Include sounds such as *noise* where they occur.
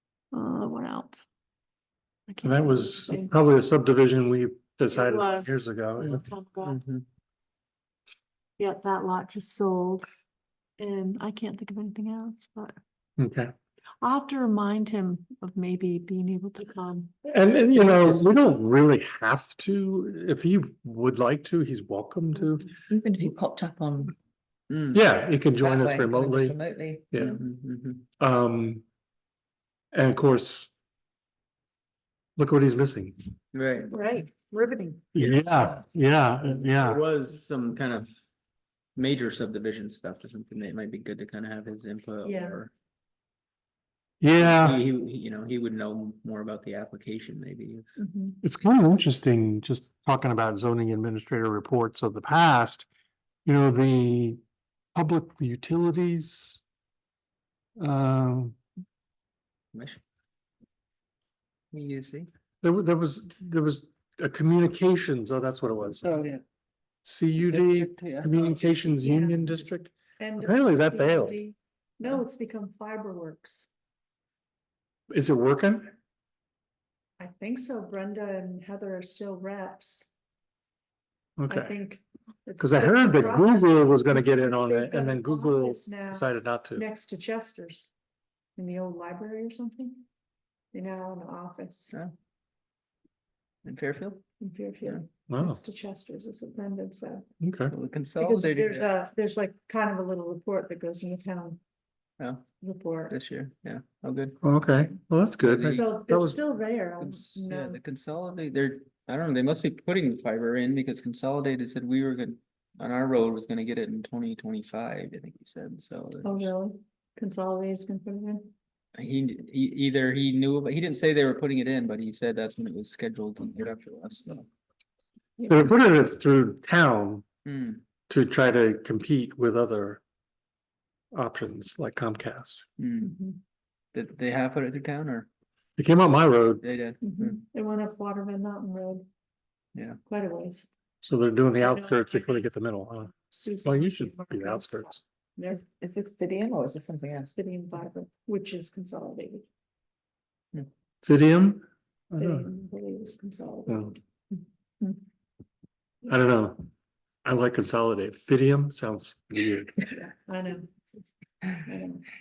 Uh, what else? I And can't That was Okay. probably a subdivision we decided was. years ago. remember. Oh, God. Mm-hmm. Mhm. Yeah, that lot just sold. And I can't think of anything else, but Okay, I'll have to remind him of maybe being able to come. and, and you know, we don't really have to, if he would like to, he's welcome to. Even if you popped up on. Mm, Yeah, he can that join way, us join remotely. Remotely. Yeah. Mhm, Mm-hmm, mhm. Um, and of course, look what he's missing. Right. Right, riveting. Yeah, yeah, There yeah. was some kind of major subdivision stuff or something that might be good to kind of have his input Yeah. or. Yeah, He, he- you know, he would know more about the application maybe. Mm-hmm. it's kind of interesting, just talking about zoning administrator reports of the past. You know, the public utilities. Um, You see? There was, there was, there was a communications, oh, that's what it was. So, yeah. CUD, Communications Yeah. Union District. And. Apparently that failed. No, it's become Fiberworks. Is it working? I think so. Brenda and Heather are still reps. I Okay, think. it's because I still in heard that progress. Google was gonna get in They've on it got and then an Google office now decided not to. Next to Chester's, in the old library or something. They now in the office In Fairfield? in Fairfield, Wow, next to Chester's is what Brenda said. okay. Well, Because there's Consolidated uh, it a, there's like kind of a little report that goes in the town Oh. report. this year, yeah, oh, good. Okay, well, that's good. Maybe- So that it's was- still there. I'm- Cons- Yeah, Um, no. the consolidate, they're, I don't know, they must be putting the fiber in because Consolidated said we were gonna, on our road was gonna get it in twenty twenty-five, I think he said, Oh, so. there's- really? Consolidated's gonna put it in? He, he, either he knew, but he didn't say they were putting it in, but he said that's when it was scheduled to get up to us, so. They were putting it through town Hmm, to try to compete with other options like Comcast. hmm, Mhm, did they have put it through town or It came up my road, they did? mhm. It went up Waterman Mountain Road. mm-hmm. Yeah. Quite a ways. so they're doing the outskirts before they get the middle, huh? Well, you Susan's should be the Market's outskirts. There, Is this Vivian or is this something else? City and Fiber, which is consolidated. Fidium? I don't know. Fidium, I believe, is No. consolidated. I don't know. I like consolidate. Fidium sounds weird. Yeah, I know. I *laughs* know.